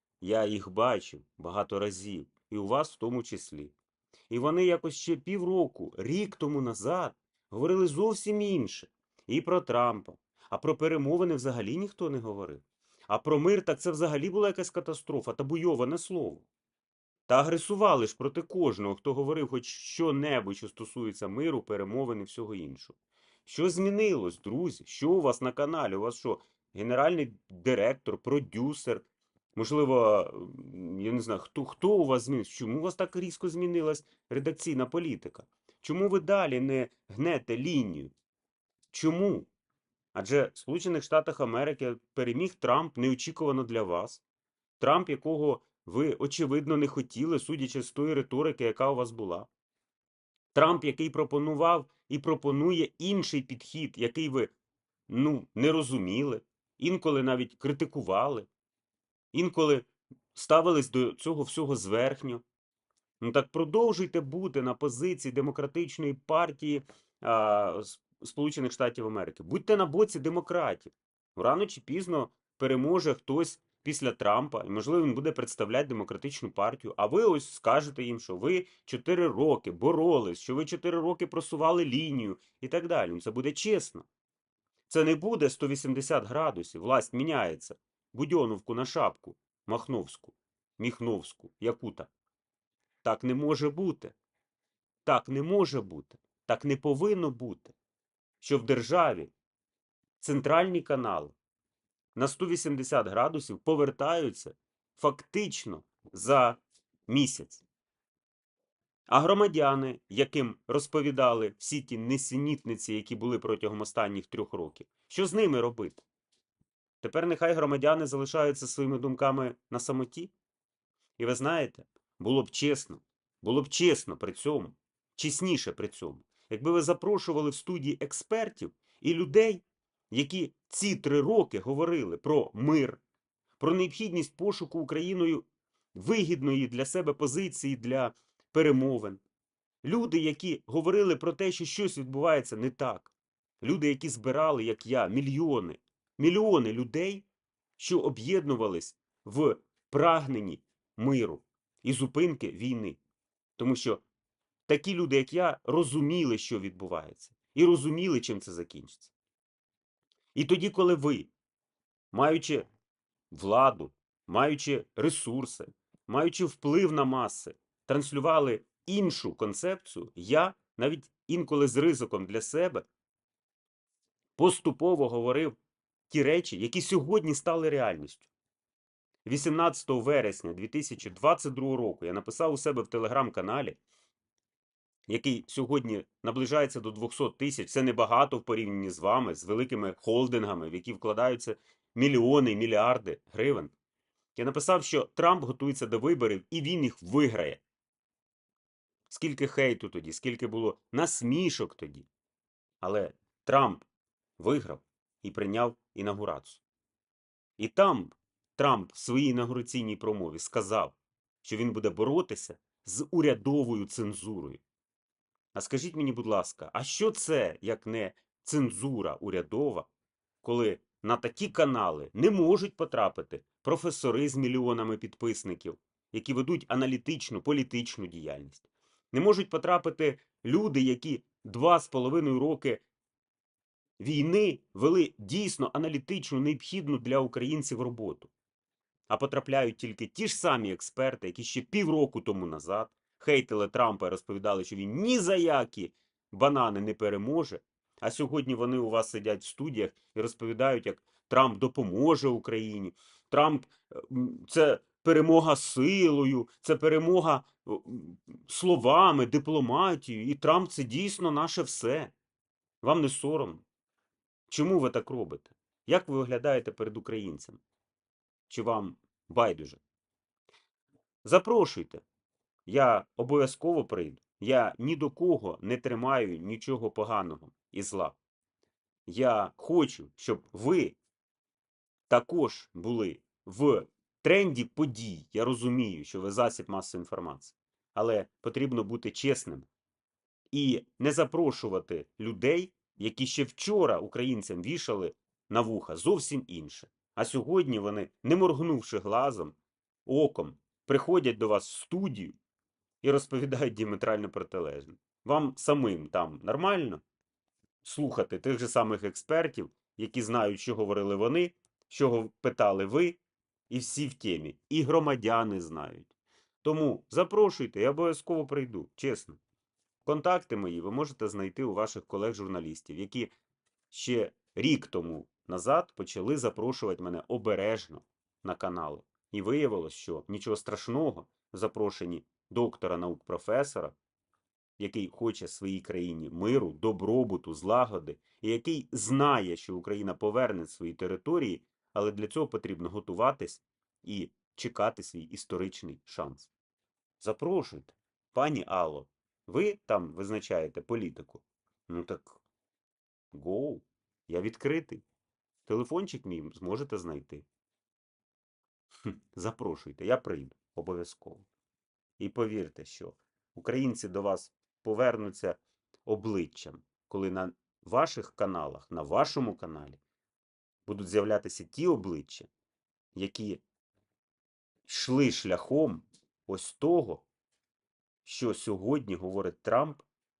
Я їх бачив багато разів, і у вас в тому числі. І вони якось ще півроку, рік тому назад говорили зовсім інше. І про Трампа. А про перемовини взагалі ніхто не говорив. А про мир так це взагалі була якась катастрофа, табуйоване слово. Та агресували ж проти кожного, хто говорив хоч що-небудь, що стосується миру, перемовин і всього іншого. Що змінилось, друзі? Що у вас на каналі? У вас що, генеральний директор, продюсер? Можливо, я не знаю, хто, хто у вас змінився? Чому у вас так різко змінилась редакційна політика? Чому ви далі не гнете лінію? Чому? Адже в Сполучених Штатах Америки переміг Трамп неочікувано для вас. Трамп, якого ви, очевидно, не хотіли, судячи з тої риторики, яка у вас була. Трамп, який пропонував і пропонує інший підхід, який ви ну, не розуміли, інколи навіть критикували, інколи ставились до цього всього зверхньо. Ну так продовжуйте бути на позиції демократичної партії а, Сполучених Штатів Америки. Будьте на боці демократів. Рано чи пізно переможе хтось після Трампа, і можливо він буде представляти демократичну партію. А ви ось скажете їм, що ви 4 роки боролись, що ви 4 роки просували лінію і так далі. Ну, Це буде чесно. Це не буде 180 градусів. Власть міняється. Будьоновку на шапку, Махновську, Міхновську, Якута. Так не може бути. Так не може бути. Так не повинно бути. Що в державі центральні канали на 180 градусів повертаються фактично за місяць. А громадяни, яким розповідали всі ті несенітниці, які були протягом останніх трьох років, що з ними робити? Тепер нехай громадяни залишаються своїми думками на самоті. І ви знаєте, було б чесно, було б чесно при цьому, чесніше при цьому, якби ви запрошували в студії експертів і людей, які ці три роки говорили про мир, про необхідність пошуку Україною вигідної для себе позиції для перемовин. Люди, які говорили про те, що щось відбувається не так. Люди, які збирали, як я, мільйони, мільйони людей, що об'єднувались в прагненні миру і зупинки війни. Тому що такі люди, як я, розуміли, що відбувається, і розуміли, чим це закінчиться. І тоді, коли ви, маючи владу, маючи ресурси, маючи вплив на маси, транслювали іншу концепцію, я навіть інколи з ризиком для себе поступово говорив ті речі, які сьогодні стали реальністю. 18 вересня 2022 року я написав у себе в телеграм-каналі, який сьогодні наближається до 200 тисяч. Це небагато в порівнянні з вами, з великими холдингами, в які вкладаються мільйони, мільярди гривень. Я написав, що Трамп готується до виборів і він їх виграє. Скільки хейту тоді, скільки було насмішок тоді. Але Трамп виграв і прийняв інаугурацію. І там Трамп в своїй інаугураційній промові сказав, що він буде боротися з урядовою цензурою. А скажіть мені, будь ласка, а що це, як не цензура урядова, коли на такі канали не можуть потрапити професори з мільйонами підписників, які ведуть аналітичну політичну діяльність? Не можуть потрапити люди, які два з половиною роки війни вели дійсно аналітичну, необхідну для українців роботу. А потрапляють тільки ті ж самі експерти, які ще півроку тому назад хейтили Трампа і розповідали, що він ні за які банани не переможе. А сьогодні вони у вас сидять в студіях і розповідають, як Трамп допоможе Україні. Трамп е, це перемога силою, це перемога словами, дипломатією. І Трамп це дійсно наше все. Вам не соромно. Чому ви так робите? Як ви виглядаєте перед українцями? Чи вам байдуже? Запрошуйте. Я обов'язково прийду. Я ні до кого не тримаю нічого поганого і зла. Я хочу, щоб ви також були в тренді подій. Я розумію, що ви засіб масової інформації. Але потрібно бути чесним і не запрошувати людей, які ще вчора українцям вішали на вуха зовсім інше. А сьогодні вони, не моргнувши глазом, оком, приходять до вас в студію і розповідають діаметрально протилежне. Вам самим там нормально слухати тих же самих експертів, які знають, що говорили вони, що питали ви, і всі в темі, і громадяни знають. Тому запрошуйте, я обов'язково прийду, чесно. Контакти мої ви можете знайти у ваших колег-журналістів, які ще рік тому назад почали запрошувати мене обережно на канали. І виявилось, що нічого страшного в запрошенні доктора наук професора, який хоче своїй країні миру, добробуту, злагоди, і який знає, що Україна поверне свої території, але для цього потрібно готуватись і чекати свій історичний шанс. Запрошуйте, пані Алло, ви там визначаєте політику. Ну так гоу, я відкритий. Телефончик мій зможете знайти. Хм, Запрошуйте, я прийду обов'язково. І повірте, що українці до вас повернуться обличчям, коли на ваших каналах, на вашому каналі будуть з'являтися ті обличчя, які йшли шляхом ось того, що сьогодні говорить Трамп,